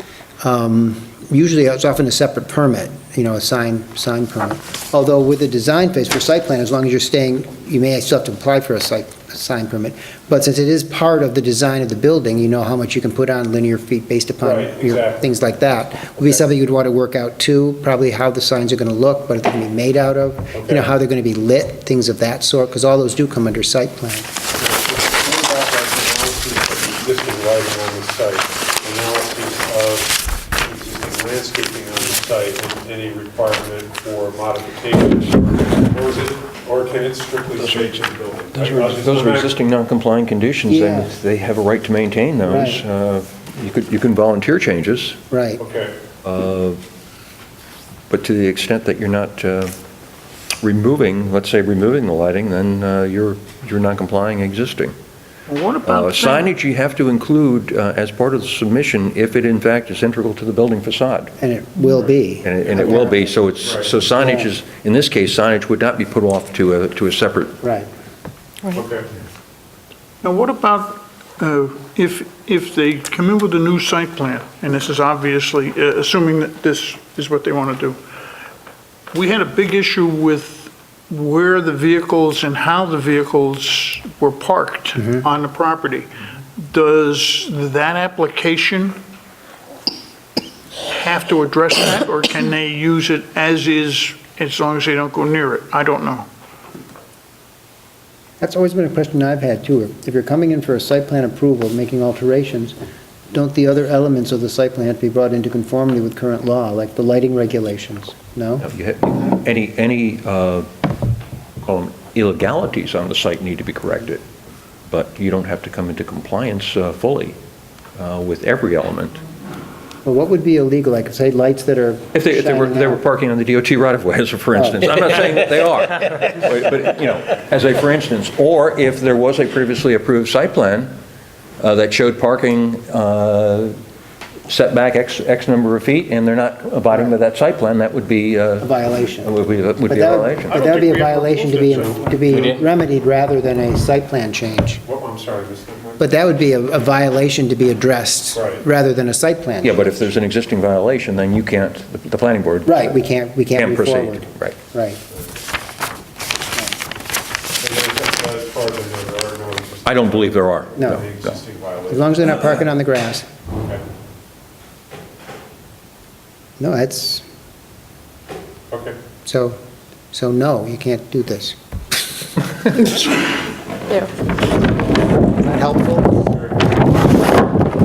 um, usually it's often a separate permit, you know, a sign, sign permit. Although with the design phase for site plan, as long as you're staying, you may still have to apply for a site, a sign permit. But since it is part of the design of the building, you know how much you can put on linear feet based upon Right, your, exactly. things like that. Would be something you'd want to work out too, probably how the signs are going to look, what they're going to be made out of, you know, Okay. how they're going to be lit, things of that sort, because all those do come under site plan. Going back like the analysis of the Existing lighting on the site, analysis of existing landscaping on the site, and any requirement for modifications, or is it, or can it strictly stay to the building? Those are, those are existing non-compliant conditions, and they have a right to maintain those. Right. Uh, You could, you can volunteer changes, Right. Okay, uh, but to the extent that you're not uh, removing, let's say removing the lighting, then uh, you're, you're non-complying existing. What Uh, about that? Signage you have to include uh, as part of the submission if it in fact is integral to the building facade, And it will be. and it, and it will be, so it's, so signage is, in this case, signage would not be put off to a, to a separate Right. okay. Now, what about uh, if, if they come in with a new site plan, and this is obviously, uh, assuming that this is what they want to do, we had a big issue with where the vehicles and how the vehicles were parked on the property. Does that application have to address that, or can they use it as is, as long as they don't go near it? I don't know. That's always been a question I've had too. If you're coming in for a site plan approval, making alterations, don't the other elements of the site plan have to be brought into conformity with current law, like the lighting regulations? No? No, you had- Any, any, uh, call them illegalities on the site need to be corrected, but you don't have to come into compliance uh, fully uh, with every element. Well, what would be illegal? Like, say, lights that are If they, if they were, they were shining out? parking on the DOT right-of-way, as a for instance, I'm not saying that they are, but, but, you know, as a for instance, or if there was a previously approved site plan uh, that showed parking uh, setback X, X number of feet, and they're not abiding by that site plan, that would be, A uh, violation. would be, would But be a that violation. But that would be a violation to be, I don't think to be remedied rather than a site plan change. Well, I'm sorry, Mr. But that would be a a violation to be addressed Right. rather than a site plan. Yeah, but if there's an existing violation, then you can't, the- the planning board. Right, we can't, we can't Can't move proceed, forward. right. Right. As far as I know, there are no existing- I don't believe there are. No. any Existing As long violations. as they're not parking on the grass. Okay. No, that's, Okay. so, so no, you can't do this. Not Helpful?